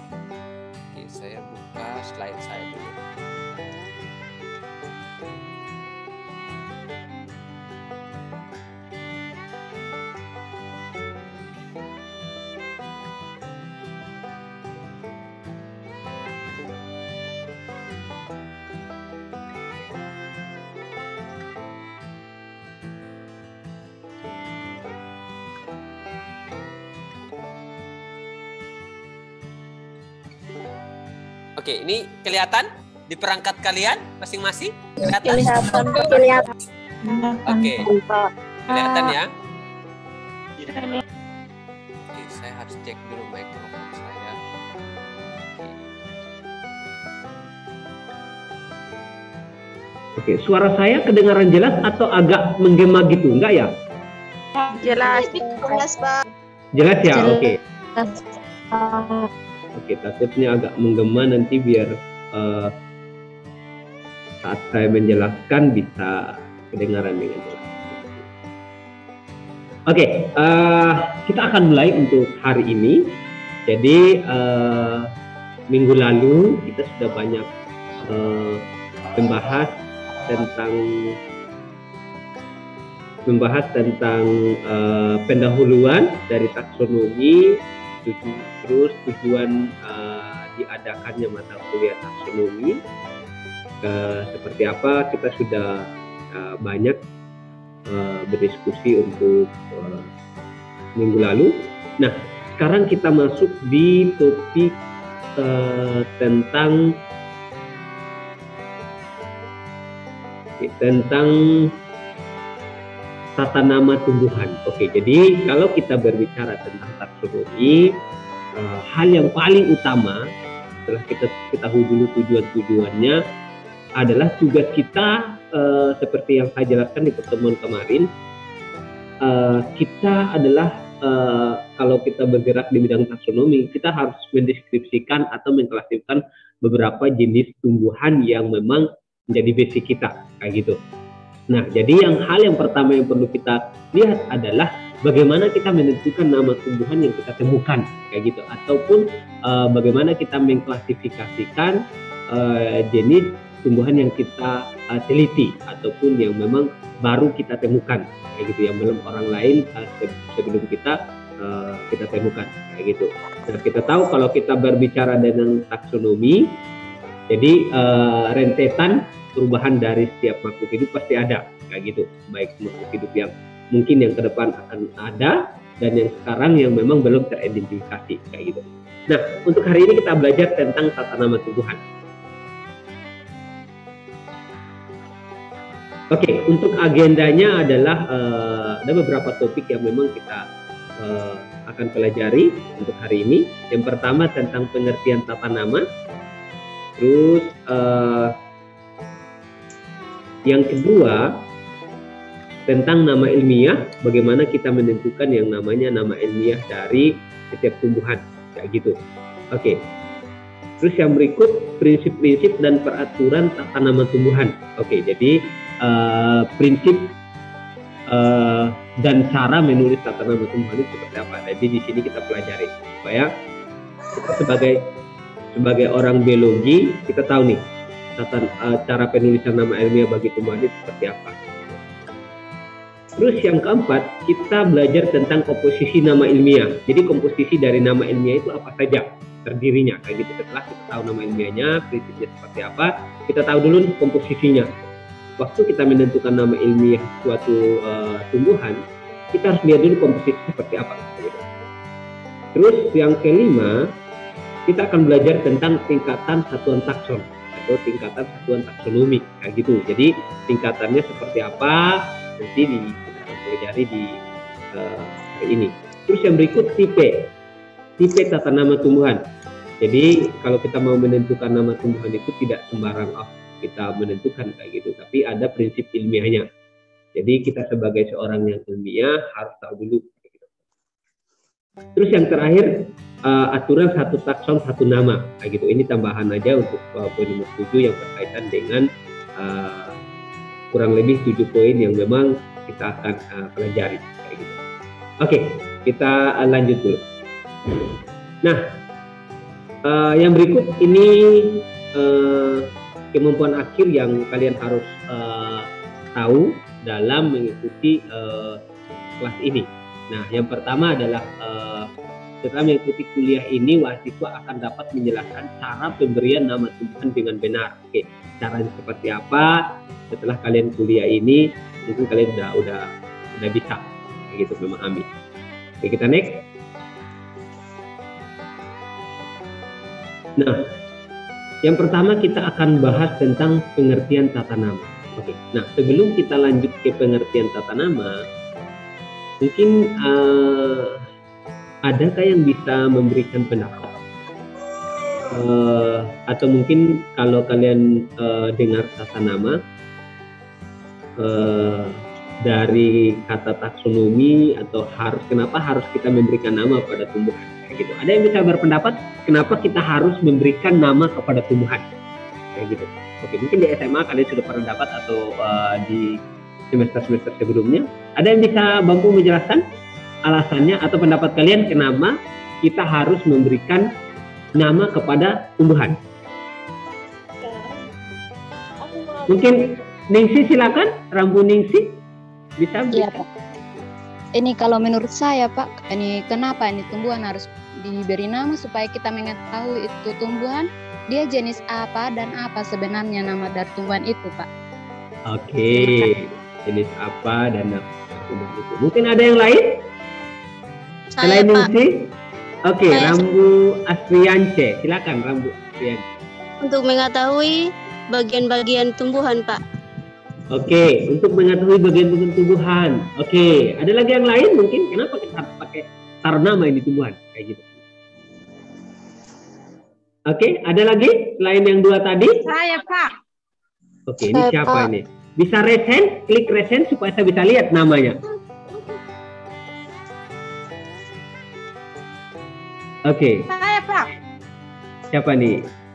Oke, saya buka slide saya dulu. Oke, ini kelihatan di perangkat kalian masing-masing? Kelihatan? Kelihatan, kelihatan. Oke, kelihatan ya? Oke, saya harus cek dulu mikrofon saya. Oke, suara saya kedengaran jelas atau agak menggema gitu? Enggak ya? Jelas, jelas, Pak. Jelas ya? Oke. Oke, takutnya agak menggema nanti biar eh, saat saya menjelaskan bisa kedengaran dengan jelas. Oke, eh, kita akan mulai untuk hari ini. Jadi eh, minggu lalu kita sudah banyak eh, membahas tentang membahas tentang eh, pendahuluan dari taksonomi tuju- terus tujuan eh, diadakannya mata kuliah taksonomi eh, seperti apa kita sudah eh, banyak eh, berdiskusi untuk eh, minggu lalu. Nah sekarang kita masuk di topik eh, tentang tentang tata nama tumbuhan. Oke, jadi kalau kita berbicara tentang taksonomi, eh, hal yang paling utama setelah kita ketahui dulu tujuan-tujuannya adalah tugas kita eh, seperti yang saya jelaskan di pertemuan kemarin. eh, kita adalah eh, kalau kita bergerak di bidang taksonomi, kita harus mendeskripsikan atau mengklasifikasikan beberapa jenis tumbuhan yang memang menjadi basic kita kayak gitu. Nah, jadi yang hal yang pertama yang perlu kita lihat adalah bagaimana kita menentukan nama tumbuhan yang kita temukan? Kayak gitu. Ataupun eh, bagaimana kita mengklasifikasikan eh, jenis tumbuhan yang kita eh, teliti ataupun yang memang baru kita temukan. Kayak gitu. Yang belum orang lain se- sebelum kita eh, kita temukan. Kayak gitu. Nah, kita tahu kalau kita berbicara dengan taksonomi jadi eh, rentetan perubahan dari setiap makhluk hidup pasti ada. Kayak gitu. Baik makhluk hidup yang mungkin yang ke depan akan ada dan yang sekarang yang memang belum teridentifikasi kayak gitu. Nah untuk hari ini kita belajar tentang tata nama tumbuhan. Oke untuk agendanya adalah eh, ada beberapa topik yang memang kita eh, akan pelajari untuk hari ini. Yang pertama tentang pengertian tata nama. Terus eh, yang kedua tentang nama ilmiah, bagaimana kita menentukan yang namanya nama ilmiah dari setiap tumbuhan, kayak gitu. Oke. Terus yang berikut prinsip-prinsip dan peraturan tata nama tumbuhan. Oke, jadi eh, prinsip eh, dan cara menulis tata nama tumbuhan itu seperti apa. Jadi di sini kita pelajari supaya kita sebagai sebagai orang biologi kita tahu nih eh, cara penulisan nama ilmiah bagi tumbuhan itu seperti apa. Terus yang keempat, kita belajar tentang komposisi nama ilmiah. Jadi komposisi dari nama ilmiah itu apa saja terdirinya kayak gitu. Setelah kita tahu nama ilmiahnya, prinsipnya seperti apa, kita tahu dulu komposisinya. Waktu kita menentukan nama ilmiah suatu eh, tumbuhan, kita harus lihat dulu komposisi seperti apa. Terus yang kelima, kita akan belajar tentang tingkatan satuan takson atau tingkatan satuan taksonomi kayak gitu. Jadi tingkatannya seperti apa nanti di pelajari di eh, hari ini. Terus yang berikut tipe tipe tata nama tumbuhan. Jadi kalau kita mau menentukan nama tumbuhan itu tidak sembarang oh, kita menentukan kayak gitu, tapi ada prinsip ilmiahnya. Jadi kita sebagai seorang yang ilmiah harus tahu dulu. gitu. Terus yang terakhir eh, aturan satu takson satu nama kayak gitu. Ini tambahan aja untuk uh, poin nomor 7 yang berkaitan dengan eh, kurang lebih tujuh poin yang memang kita akan uh, pelajari kayak gitu. Oke, kita uh, lanjut dulu. Nah, uh, yang berikut ini uh, kemampuan akhir yang kalian harus uh, tahu dalam mengikuti uh, kelas ini. Nah, yang pertama adalah uh, setelah mengikuti kuliah ini, mahasiswa akan dapat menjelaskan cara pemberian nama tumbuhan dengan benar. Oke, caranya seperti apa? Setelah kalian kuliah ini, mungkin kalian udah udah udah bisa gitu memahami. Oke, kita next. Nah, yang pertama kita akan bahas tentang pengertian tata nama. Oke, nah sebelum kita lanjut ke pengertian tata nama, mungkin uh, adakah yang bisa memberikan pendapat uh, atau mungkin kalau kalian uh, dengar kata nama uh, dari kata taksonomi atau harus kenapa harus kita memberikan nama pada tumbuhan? Kayak gitu. Ada yang bisa berpendapat kenapa kita harus memberikan nama kepada tumbuhan? Kayak gitu. Oke mungkin di SMA kalian sudah pernah dapat atau uh, di semester semester sebelumnya. Ada yang bisa mampu menjelaskan alasannya atau pendapat kalian kenapa kita harus memberikan nama kepada tumbuhan? Mungkin Ningsi silakan, Rambu Ningsi bisa Iya Pak. Ini kalau menurut saya Pak, ini kenapa ini tumbuhan harus diberi nama supaya kita mengetahui itu tumbuhan dia jenis apa dan apa sebenarnya nama dari tumbuhan itu Pak. Oke, jenis apa dan nama tumbuhan itu. Mungkin ada yang lain? Saya, Selain Pak. Oke, okay, Rambu Asriance. Silakan Rambu Asriance. Untuk mengetahui bagian-bagian tumbuhan, Pak. Oke, untuk mengetahui bagian-bagian tumbuhan. Oke, ada lagi yang lain mungkin? Kenapa kita harus pakai taruh nama ini tumbuhan kayak gitu? Oke, ada lagi selain yang dua tadi? Saya Pak. Oke, ini Saya, siapa Pak. ini? Bisa resen, klik resen supaya saya bisa lihat namanya. Oke, Saya Pak. siapa nih?